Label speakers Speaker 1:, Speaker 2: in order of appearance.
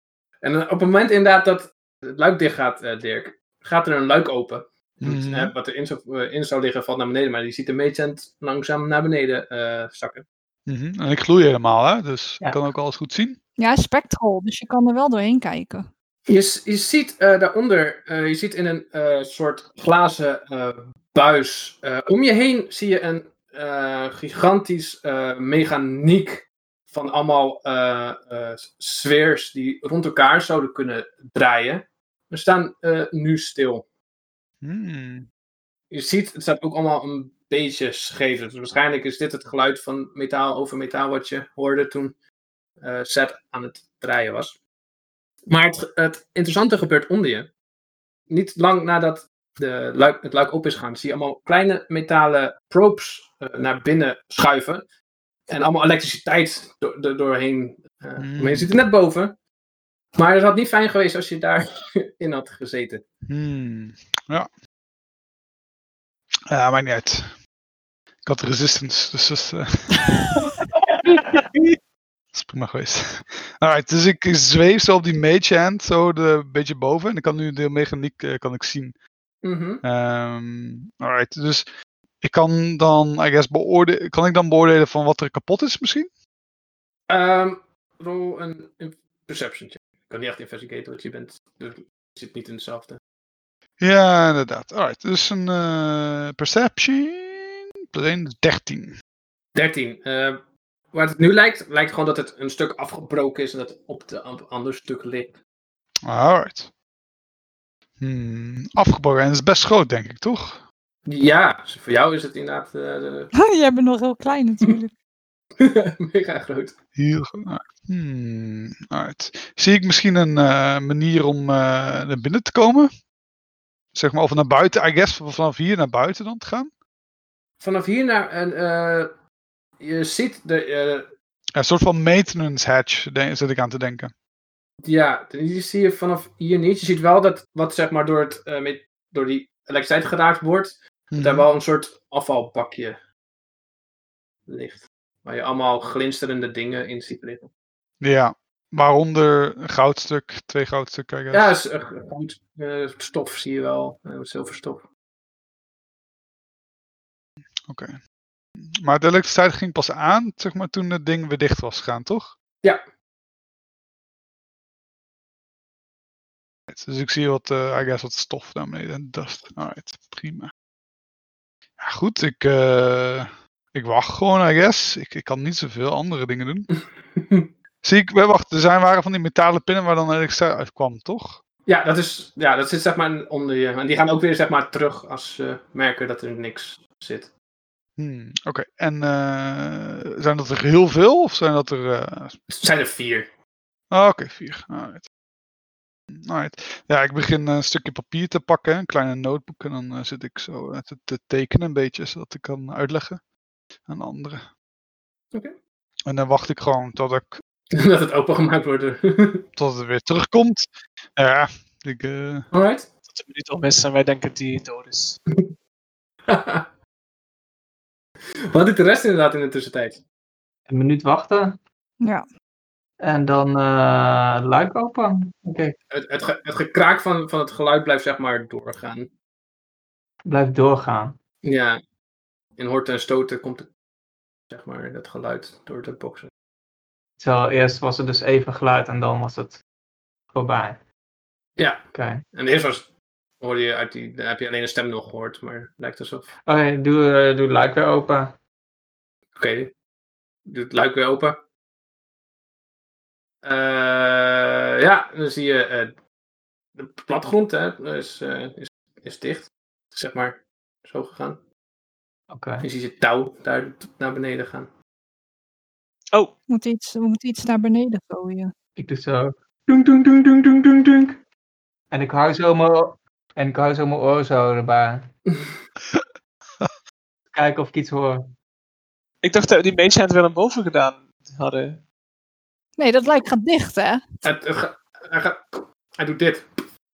Speaker 1: En dan op het moment inderdaad dat het luik dicht gaat, eh, Dirk, gaat er een luik open. Dus,
Speaker 2: Mhm.
Speaker 1: eh, wat erin zou, eh, in zou liggen valt naar beneden, maar je ziet de mage hand langzaam naar beneden eh, zakken.
Speaker 2: Mhm. En ik gloei helemaal, hè. Dus ik
Speaker 3: Ja.
Speaker 2: kan ook alles goed zien.
Speaker 4: Ja, spectral, dus je kan er wel doorheen kijken.
Speaker 1: Je, s- je ziet eh, daaronder, eh, je ziet in een eh, soort glazen eh, buis. eh, om je heen zie je een eh, gigantisch eh, mechaniek van allemaal eh eh, sfeers die rond elkaar zouden kunnen draaien. We staan eh, nu stil.
Speaker 2: Hmm.
Speaker 1: Je ziet, het staat ook allemaal een beetje scheef. Dus waarschijnlijk is dit het geluid van metaal over metaal wat je hoorde toen eh Seth aan het draaien was. Maar het, het interessante gebeurt onder je. Niet lang nadat de luik, het luik op is gaan, zie je allemaal kleine metalen probes eh, naar binnen schuiven. En allemaal elektriciteit door, door- doorheen. eh,
Speaker 2: Mm.
Speaker 1: Maar je zit er net boven. Maar het had niet fijn geweest als je daarin had gezeten.
Speaker 2: Hmm. Ja. Ja, maakt niet uit. Ik had resistance, dus dat is... eh, dat is prima geweest. Alright, dus ik zweef zo op die mage hand, zo de, een beetje boven. En ik kan nu de mechaniek eh, kan ik zien.
Speaker 1: Mhm.
Speaker 2: Ehm alright, dus ik kan dan, I guess, beoorde kan ik dan beoordelen van wat er kapot is misschien?
Speaker 1: Ehm rol een, een perception check. Ik kan niet echt investigaten, want je bent, je zit niet in hetzelfde.
Speaker 2: Ja, inderdaad. Alright, dus een eh, perception, plus dus 1, 13.
Speaker 1: 13. Eh wat het nu lijkt, lijkt gewoon dat het een stuk afgebroken is en dat het op de op een ander stuk ligt.
Speaker 2: Alright. Hmm, afgebroken, en dat is best groot denk ik, toch?
Speaker 1: Ja, dus voor jou is het inderdaad eh,
Speaker 4: Jij bent nog heel klein natuurlijk.
Speaker 1: mega groot.
Speaker 2: Heel groot. Alright. Hmm, alright. Zie ik misschien een eh, manier om eh, naar binnen te komen? Zeg maar, of naar buiten, I guess, vanaf hier naar buiten dan te gaan?
Speaker 1: Vanaf hier naar een. eh, je ziet de. eh,
Speaker 2: Ja, een soort van maintenance hatch, denk, zit ik aan te denken.
Speaker 1: Ja, die zie je vanaf hier niet. Je ziet wel dat wat zeg maar door, het, eh, met, door die elektriciteit geraakt wordt, dat daar
Speaker 2: Mhm.
Speaker 1: wel een soort afvalbakje ligt. Waar je allemaal glinsterende dingen in ziet liggen.
Speaker 2: Ja, waaronder een goudstuk, twee goudstukken, I guess.
Speaker 1: Ja, is eh, goed. eh, stof zie je wel. eh, zilverstof.
Speaker 2: Oké. Maar de elektriciteit ging pas aan, zeg maar, toen het ding weer dicht was gegaan, toch?
Speaker 1: Ja.
Speaker 2: Dus ik zie wat, eh, I guess, wat stof naar beneden en dust. Alright, prima. Ja, goed, ik, eh, ik wacht gewoon, I guess. Ik, ik kan niet zoveel andere dingen doen. zie ik, wacht, er zijn waren van die metalen pinnen waar dan elektriciteit uit kwam, toch?
Speaker 1: Ja, dat, is, ja, dat zit zeg maar onder je. En die gaan ook weer zeg maar terug als ze merken dat er niks zit.
Speaker 2: Hmm, Oké, en eh, zijn dat er heel veel of zijn dat er eh,
Speaker 1: Het zijn er vier.
Speaker 2: Ah, Oké, vier. Alright. Alright. Ja, ik begin eh, een stukje papier te pakken, een kleine notebook. En dan eh, zit ik zo eh, te, te tekenen een beetje, zodat ik kan uitleggen aan anderen.
Speaker 1: Oké.
Speaker 2: En dan wacht ik gewoon tot, ik,
Speaker 1: dat het opengemaakt wordt.
Speaker 2: tot het weer terugkomt. Ja, ik... eh,
Speaker 1: Alright.
Speaker 5: Tot de minuut om is en wij denken dat die dood is.
Speaker 1: Wat doet de rest inderdaad in de tussentijd?
Speaker 3: Een minuut wachten
Speaker 4: Ja.
Speaker 3: en dan eh, het luik open. Oké,
Speaker 1: Het, het, ge- het gekraak van, van het geluid blijft zeg maar doorgaan.
Speaker 3: blijf doorgaan.
Speaker 1: Ja. In horten en stoten komt het, zeg maar, dat geluid door de boxen.
Speaker 3: Zo, eerst was het dus even geluid en dan was het voorbij.
Speaker 1: Ja.
Speaker 3: Oké,
Speaker 1: En eerst was, hoorde je uit die, dan heb je alleen een stem nog gehoord, maar het lijkt alsof.
Speaker 3: oké, doe, eh, doe het luik weer open.
Speaker 1: Oké, doe het luik weer open. Eh, ja, dan zie je eh, de platgrond hè, is, eh, is, is dicht. Zeg maar, zo gegaan.
Speaker 3: Oké,
Speaker 1: Je ziet het touw daar naar beneden gaan.
Speaker 5: Oh,
Speaker 4: We moeten iets, we moeten iets naar beneden gooien.
Speaker 3: ik doe zo. Doeng, doeng, doeng, doeng, doeng, doeng, doeng. En ik hou zo mijn, en ik hou zo mijn oor zo erbij. Kijken of ik iets hoor.
Speaker 5: ik dacht dat we die mage hand wel naar boven gedaan hadden.
Speaker 4: Nee, dat lijkt gaat dicht, hè?
Speaker 1: Het, het ga- hij, gaat, hij doet dit.